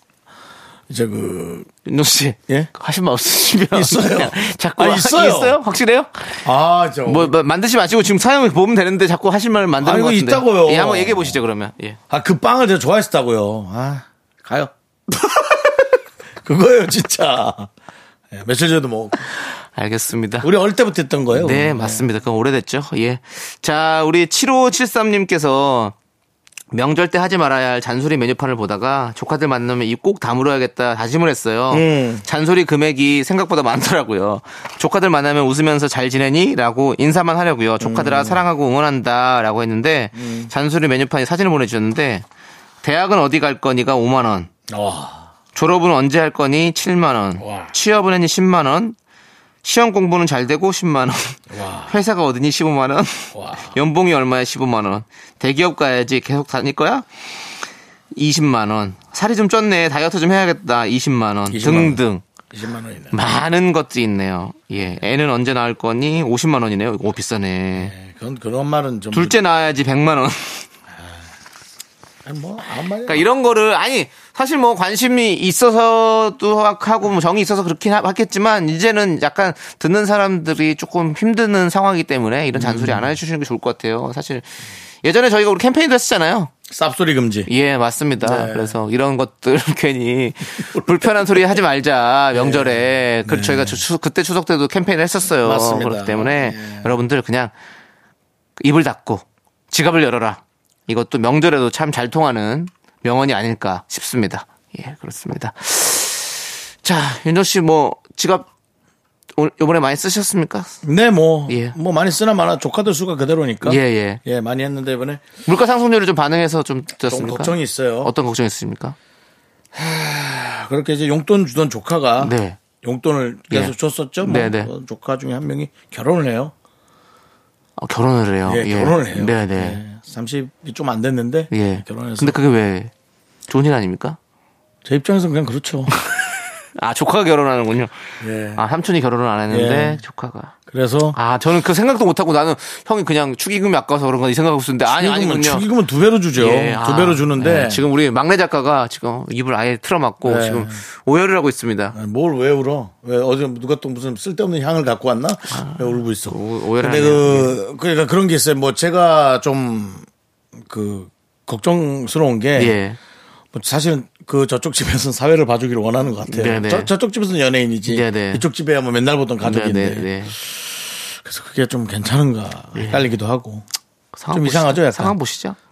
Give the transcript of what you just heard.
이제 그 윤종 씨. 예? 하신 말 없으시면. 있어요. 그냥 자꾸. 아, 하- 있어요. 있어요? 확실해요? 아, 저 뭐, 뭐, 만드지 마시고 지금 사연 보면 되는데 자꾸 하실 말을 만드는 아이고, 것 같은데. 있다고요. 예, 한번 얘기해 보시죠, 그러면. 예. 아, 그 빵을 제가 좋아했었다고요. 아, 가요. 그거예요, 진짜. 예, 며칠 전에도 뭐 알겠습니다. 우리 어릴 때부터 했던 거예요. 네, 맞습니다. 그건 오래됐죠. 예. 자, 우리 7573님께서 명절 때 하지 말아야 할 잔소리 메뉴판을 보다가 조카들 만나면 입 꼭 다물어야겠다 다짐을 했어요. 음. 잔소리 금액이 생각보다 많더라고요. 조카들 만나면 웃으면서 잘 지내니? 라고 인사만 하려고요. 조카들아 사랑하고 응원한다 라고 했는데 잔소리 메뉴판에 사진을 보내주셨는데 대학은 어디 갈 거니가 5만원. 와, 졸업은 언제 할 거니? 7만 원. 취업은 했니? 10만 원. 시험 공부는 잘 되고 10만 원. 회사가 어디니? 15만 원. 연봉이 얼마야? 15만 원. 대기업 가야지. 계속 다닐 거야? 20만 원. 살이 좀 쪘네. 다이어트 좀 해야겠다. 20만 원. 20만 원. 등등. 20만 원이네. 많은 것들이 있네요. 예. 애는 언제 낳을 거니? 50만 원이네요. 이거 비싸네. 예, 그건 그런 말은 좀 둘째 낳아야지 100만 원. 아니, 뭐 아무 말이야. 그러니까 이런 거를 아니 사실 뭐 관심이 있어서도 하고 뭐 정이 있어서 그렇긴 하- 하겠지만 이제는 약간 듣는 사람들이 조금 힘드는 상황이기 때문에 이런 잔소리 안 해주시는 게 좋을 것 같아요. 사실 예전에 저희가 우리 캠페인도 했었잖아요. 쌉소리 금지. 예, 맞습니다. 네. 그래서 이런 것들 괜히 불편한 소리 하지 말자 명절에 그 저희가 추- 그때 추석 때도 캠페인을 했었어요. 네. 맞습니다. 그렇기 때문에 예. 여러분들 그냥 입을 닫고 지갑을 열어라. 이것도 명절에도 참 잘 통하는 명언이 아닐까 싶습니다. 예, 그렇습니다. 자, 윤정 씨 뭐 지갑 올- 요번에 많이 쓰셨습니까? 네, 뭐, 예. 뭐 많이 쓰나 마나 조카들 수가 그대로니까. 예, 예. 많이 했는데 이번에 물가 상승률을 좀 반응해서 좀 좀 드셨습니까? 걱정이 있어요. 어떤 걱정이 있습니까? 그렇게 이제 용돈 주던 조카가 네. 용돈을 계속 예. 줬었죠. 뭐, 네, 네. 어, 조카 중에 한 명이 결혼을 해요. 어, 결혼을 해요. 예, 결혼을 해요. 네, 네. 예, 30이 좀 안 됐는데 예. 결혼해서. 근데 그게 왜 좋은 일 아닙니까? 제 입장에서는 그냥 그렇죠. 아 조카가 결혼하는군요. 예. 아 삼촌이 결혼을 안 했는데 예. 조카가. 그래서 아 저는 그 생각도 못 하고 나는 형이 그냥 축의금이 아까워서 그런 건이 생각하고 있었는데 아니 축의금은, 아니군요. 축의금은 두 배로 주죠. 예, 두 아, 배로 주는데 예, 지금 우리 막내 작가가 지금 입을 아예 틀어막고 예. 지금 오열을 하고 있습니다. 뭘 왜 울어? 왜 어제 누가 또 무슨 쓸데없는 향을 갖고 왔나? 왜 울고 있어? 오- 오해를 근데 그 그러니까 그런 게 있어요. 뭐 제가 좀 그 걱정스러운 게 예. 뭐 사실은 그 저쪽 집에서는 사회를 봐주기를 원하는 것 같아요. 네네. 저, 저쪽 집에서는 연예인이지. 네네. 이쪽 집에야 뭐 맨날 보던 네, 가족인데. 네, 예. 네. 그래서 그게 좀 괜찮은가 헷갈리기도 하고 상황 좀 보시죠. 이상하죠, 약간? 상황 보시죠.